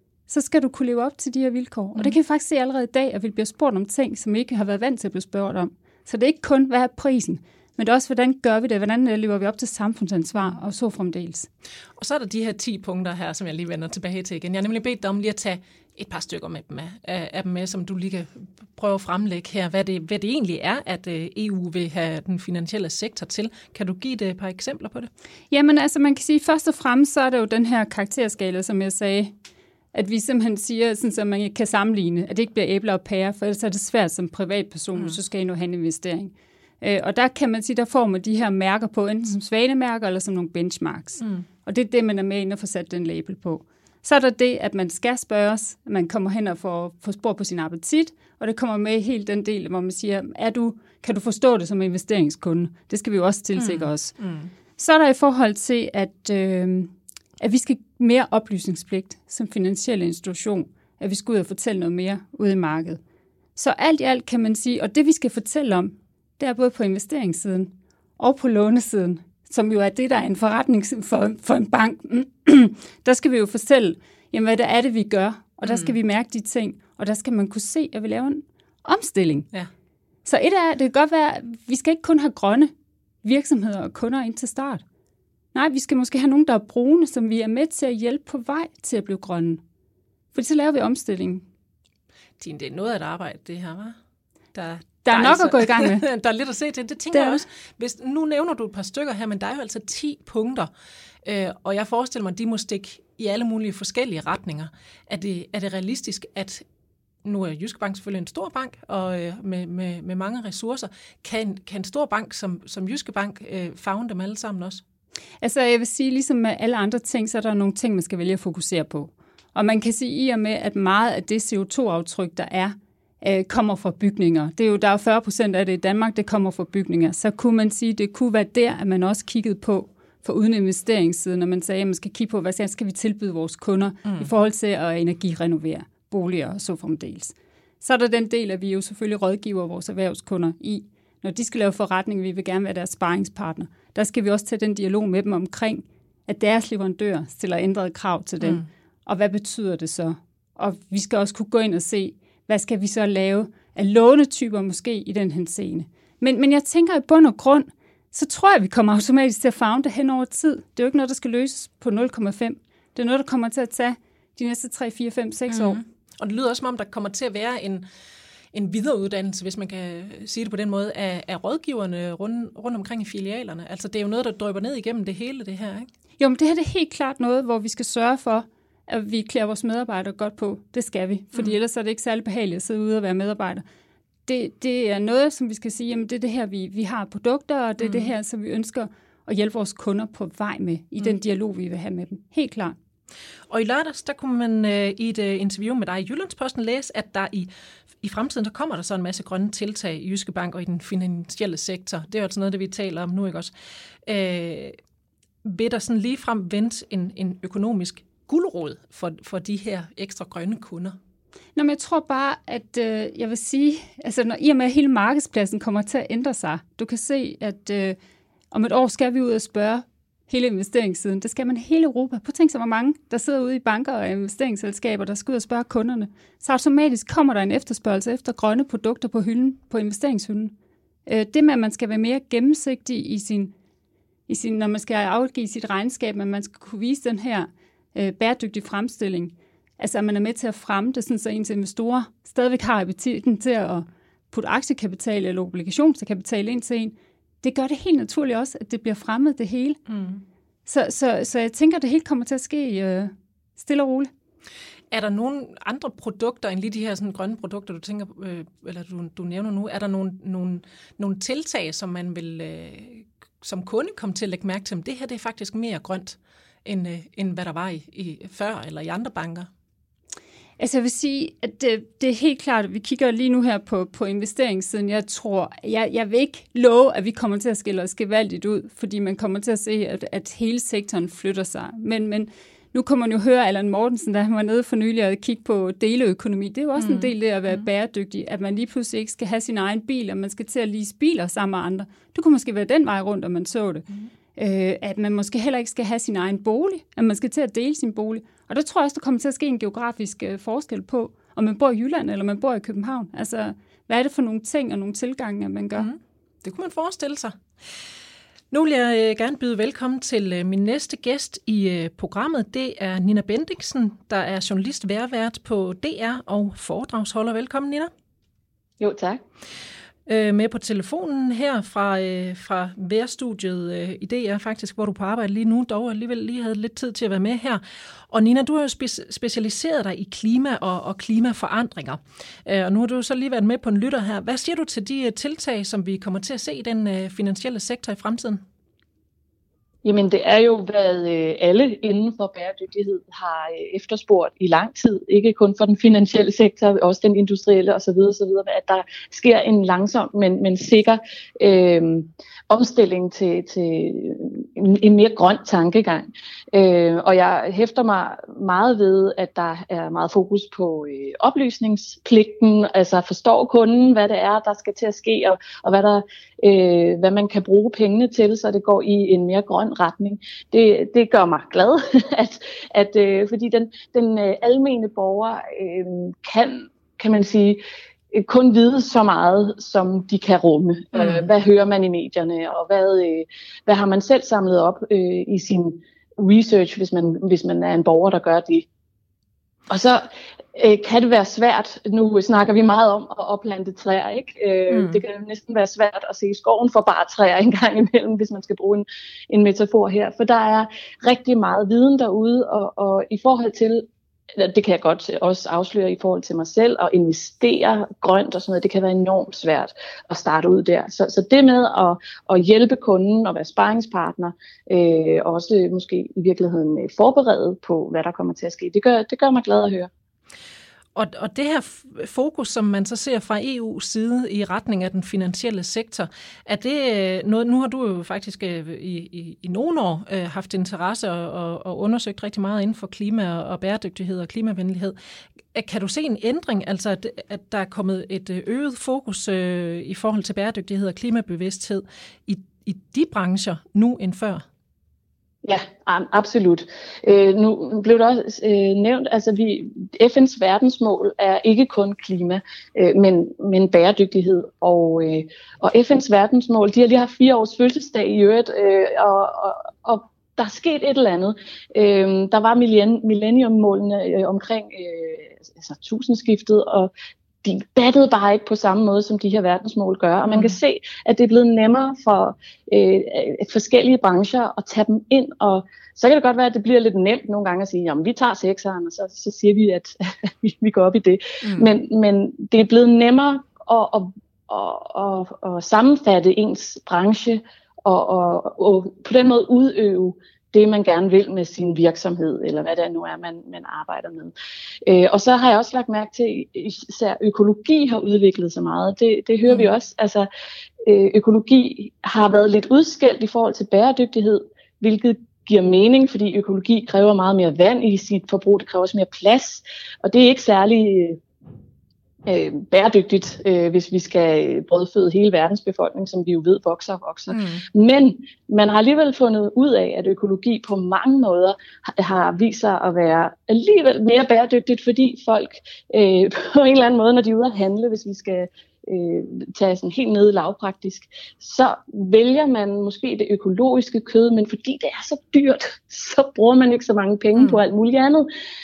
så skal du kunne leve op til de her vilkår. Mm. Og det kan vi faktisk se allerede i dag, at vi bliver spurgt om ting, som vi ikke har været vant til at blive spurgt om. Så det er ikke kun, hvad er prisen, men det er også, hvordan gør vi det? Hvordan øh, lever vi op til samfundsansvar og så fremdeles? Og så er der de her 10 punkter her, som jeg lige vender tilbage til igen. Jeg har nemlig bedt dig om lige at tage et par stykker med dem af, af dem med, som du lige kan prøve at fremlægge her, hvad det, hvad det egentlig er, at øh, EU vil have den finansielle sektor til. Kan du give det et par eksempler på det? Jamen altså, man kan sige, først og fremmest, så er det jo den her karakterskala, som jeg sagde, at vi simpelthen siger, sådan, så man kan sammenligne, at det ikke bliver æbler og pærer, for ellers er det svært som privatperson, mm. så skal I nu have en investering. Øh, og der kan man sige, der får man de her mærker på, enten som svanemærker eller som nogle benchmarks. Mm. Og det er det, man er med ind og får sat den label på. Så er der det, at man skal spørges, at man kommer hen og får, får spor på sin appetit, og det kommer med helt den del, hvor man siger, er du, kan du forstå det som investeringskunde? Det skal vi jo også tilsikre mm. os. Mm. Så er der i forhold til, at, øh, at vi skal mere oplysningspligt som finansiel institution, at vi skal ud og fortælle noget mere ude i markedet. Så alt i alt kan man sige, og det vi skal fortælle om, det er både på investeringssiden og på lånesiden, som jo er det, der er en forretning for, for en bank, der skal vi jo fortælle, jamen, hvad det er det, vi gør, og der skal mm. vi mærke de ting, og der skal man kunne se, at vi laver en omstilling. Ja. Så et af, det kan godt være, at vi skal ikke kun have grønne virksomheder og kunder ind til start. Nej, vi skal måske have nogen, der er brune, som vi er med til at hjælpe på vej til at blive grønne. For så laver vi omstillingen. Tine, det er noget af et arbejde, det her, var. Der, der, er nok altså, at gå i gang med. der er lidt at se til. Det tænker der. jeg også. Hvis, nu nævner du et par stykker her, men der er jo altså 10 punkter, øh, og jeg forestiller mig, at de må stikke i alle mulige forskellige retninger. Er det, er det realistisk, at nu er Jyske Bank selvfølgelig en stor bank og øh, med, med, med mange ressourcer. Kan, kan en stor bank som, som Jyske Bank øh, fagne dem alle sammen også? Altså jeg vil sige, ligesom med alle andre ting, så er der nogle ting, man skal vælge at fokusere på. Og man kan sige i og med, at meget af det CO2-aftryk, der er, øh, kommer fra bygninger. Det er jo, der er 40 procent af det i Danmark, det kommer fra bygninger. Så kunne man sige, det kunne være der, at man også kiggede på, for uden investeringssiden, når man sagde, at man skal kigge på, hvad skal vi tilbyde vores kunder mm. i forhold til at energirenovere boliger og så fremdeles. Så er der den del, at vi jo selvfølgelig rådgiver vores erhvervskunder i, når de skal lave forretning, vi vil gerne være deres sparringspartner. Der skal vi også tage den dialog med dem omkring, at deres leverandør stiller ændrede krav til dem. Mm. Og hvad betyder det så? Og vi skal også kunne gå ind og se, hvad skal vi så lave af lånetyper måske i den henseende. Men, men jeg tænker i bund og grund, så tror jeg, at vi kommer automatisk til at fagne det hen over tid. Det er jo ikke noget, der skal løses på 0,5. Det er noget, der kommer til at tage de næste 3, 4, 5, 6 mm. år. Og det lyder også som om, der kommer til at være en, en videreuddannelse, hvis man kan sige det på den måde, af, af rådgiverne rundt, rundt omkring i filialerne. Altså det er jo noget, der drøber ned igennem det hele, det her, ikke? Jo, men det her det er helt klart noget, hvor vi skal sørge for, at vi klæder vores medarbejdere godt på. Det skal vi, fordi mm. ellers er det ikke særlig behageligt at sidde ude og være medarbejder. Det, det er noget, som vi skal sige, jamen det er det her, vi, vi har produkter, og det er mm. det her, som vi ønsker at hjælpe vores kunder på vej med, i mm. den dialog, vi vil have med dem. Helt klart. Og i lørdags, der kunne man øh, i et øh, interview med dig i Jyllandsposten læse, at der i, i fremtiden, der kommer der så en masse grønne tiltag i Jyske Bank og i den finansielle sektor. Det er jo altså noget, det vi taler om nu, ikke også? Øh, vil der sådan lige frem vente en, en økonomisk guldråd for, for de her ekstra grønne kunder? Nå, men jeg tror bare, at øh, jeg vil sige, altså når, i og med at hele markedspladsen kommer til at ændre sig, du kan se, at øh, om et år skal vi ud og spørge hele investeringssiden. Det skal man hele Europa. Prøv at tænke sig, hvor mange, der sidder ude i banker og investeringsselskaber, der skal ud og spørge kunderne. Så automatisk kommer der en efterspørgsel efter grønne produkter på hylden, på investeringshylden. Øh, det med, at man skal være mere gennemsigtig i sin, i sin, når man skal afgive sit regnskab, at man skal kunne vise den her øh, bæredygtige fremstilling. Altså, at man er med til at fremme det, sådan så ens investorer stadigvæk har appetitten til at putte aktiekapital eller obligationskapital ind til en, det gør det helt naturligt også, at det bliver fremmet det hele. Mm. Så, så, så jeg tænker, at det hele kommer til at ske øh, stille og roligt. Er der nogle andre produkter end lige de her sådan, grønne produkter, du tænker, øh, eller du, du nævner nu? Er der nogle, nogle, nogle tiltag, som man vil øh, som kunde komme til at lægge mærke til, at det her det er faktisk mere grønt, end, øh, end hvad der var i, i før eller i andre banker? Altså jeg vil sige, at det, det er helt klart, at vi kigger lige nu her på, på investeringssiden. Jeg tror, jeg, jeg vil ikke love, at vi kommer til at skille os gevaldigt ud, fordi man kommer til at se, at, at hele sektoren flytter sig. Men, men nu kommer man jo høre Allan Mortensen, der var nede for nylig og kigge på deleøkonomi. Det er jo også mm. en del af at være mm. bæredygtig, at man lige pludselig ikke skal have sin egen bil, og man skal til at lease biler sammen med andre. Det kunne måske være den vej rundt, om man så det. Mm. Øh, at man måske heller ikke skal have sin egen bolig, at man skal til at dele sin bolig. Og der tror jeg også, der kommer til at ske en geografisk øh, forskel på, om man bor i Jylland eller man bor i København. Altså, hvad er det for nogle ting og nogle tilgange, man gør? Mm. Det kunne man forestille sig. Nu vil jeg øh, gerne byde velkommen til øh, min næste gæst i programmet. Det er Nina Bendiksen, der er journalist værvært på DR og foredragsholder. Velkommen, Nina. Jo, tak øh, med på telefonen her fra, øh, fra værstudiet øh, i DR faktisk, hvor du på arbejde lige nu, dog alligevel lige havde lidt tid til at være med her. Og Nina, du har jo spe- specialiseret dig i klima og, og klimaforandringer, øh, og nu har du så lige været med på en lytter her. Hvad siger du til de øh, tiltag, som vi kommer til at se i den øh, finansielle sektor i fremtiden? Jamen det er jo, hvad øh, alle inden for bæredygtighed har øh, efterspurgt i lang tid. Ikke kun for den finansielle sektor, også den industrielle osv. osv. At der sker en langsom, men, men sikker øh, omstilling til, til en, en mere grøn tankegang. Øh, og jeg hæfter mig meget ved, at der er meget fokus på øh, oplysningspligten, altså forstår kunden, hvad det er, der skal til at ske, og, og hvad, der, øh, hvad man kan bruge pengene til, så det går i en mere grøn retning. Det, det gør mig glad, at, at øh, fordi den, den øh, almene borger øh, kan, kan man sige, Øh, kun vide så meget, som de kan rumme. Mm. Øh, hvad hører man i medierne, og hvad, øh, hvad har man selv samlet op øh, i sin research, hvis man, hvis man er en borger, der gør det? Og så øh, kan det være svært, nu snakker vi meget om at oplante træer, ikke? Øh, mm. det kan næsten være svært at se skoven for bare træer en gang imellem, hvis man skal bruge en, en metafor her, for der er rigtig meget viden derude, og, og i forhold til det kan jeg godt øh, også afsløre i forhold til mig selv, og investere grønt og sådan noget, det kan være enormt svært at starte ud der. Så, så det med at, at hjælpe kunden og være sparringspartner, øh, og også måske i virkeligheden øh, forberede på, hvad der kommer til at ske, det gør, det gør mig glad at høre. Og, og det her fokus, som man så ser fra EU's side i retning af den finansielle sektor, er det øh, noget, nu har du jo faktisk øh, i, i, i nogle år øh, haft interesse og, og undersøgt rigtig meget inden for klima og bæredygtighed og klimavenlighed. Kan du se en ændring, altså at, at der er kommet et øh, øget fokus øh, i forhold til bæredygtighed og klimabevidsthed i, i de brancher nu end før? Ja, absolut. Øh, nu blev det også øh, nævnt, altså vi, FN's verdensmål er ikke kun klima, øh, men, men bæredygtighed. Og, øh, og FN's verdensmål, de har lige haft fire års fødselsdag i øvrigt, øh, og, og, og der er sket et eller andet. Øh, der var millenniummålene øh, omkring øh, altså, tusindskiftet, og de battede bare ikke på samme måde, som de her verdensmål gør. Og man kan mm. se, at det er blevet nemmere for øh, forskellige brancher at tage dem ind. Og så kan det godt være, at det bliver lidt nemt nogle gange at sige, jamen vi tager sekseren, og så, så siger vi, at vi, vi går op i det. Mm. Men, men det er blevet nemmere at, at, at, at, at sammenfatte ens branche og, og, og på den måde udøve det, man gerne vil med sin virksomhed, eller hvad det nu er, man, man arbejder med. Øh, og så har jeg også lagt mærke til, at især økologi har udviklet sig meget. Det, det hører mm. vi også. Altså, øh, økologi har været lidt udskældt i forhold til bæredygtighed, hvilket giver mening, fordi økologi kræver meget mere vand i sit forbrug, det kræver også mere plads, og det er ikke særlig øh, bæredygtigt, øh, hvis vi skal brødføde hele verdens befolkning, som vi jo ved vokser og vokser. Mm. Men man har alligevel fundet ud af, at økologi på mange måder har, vist sig at være alligevel mere bæredygtigt, fordi folk øh, på en eller anden måde, når de er ude at handle, hvis vi skal øh, tage sådan helt ned lavpraktisk, så vælger man måske det økologiske kød, men fordi det er så dyrt, så bruger man ikke så mange penge mm. på alt muligt andet.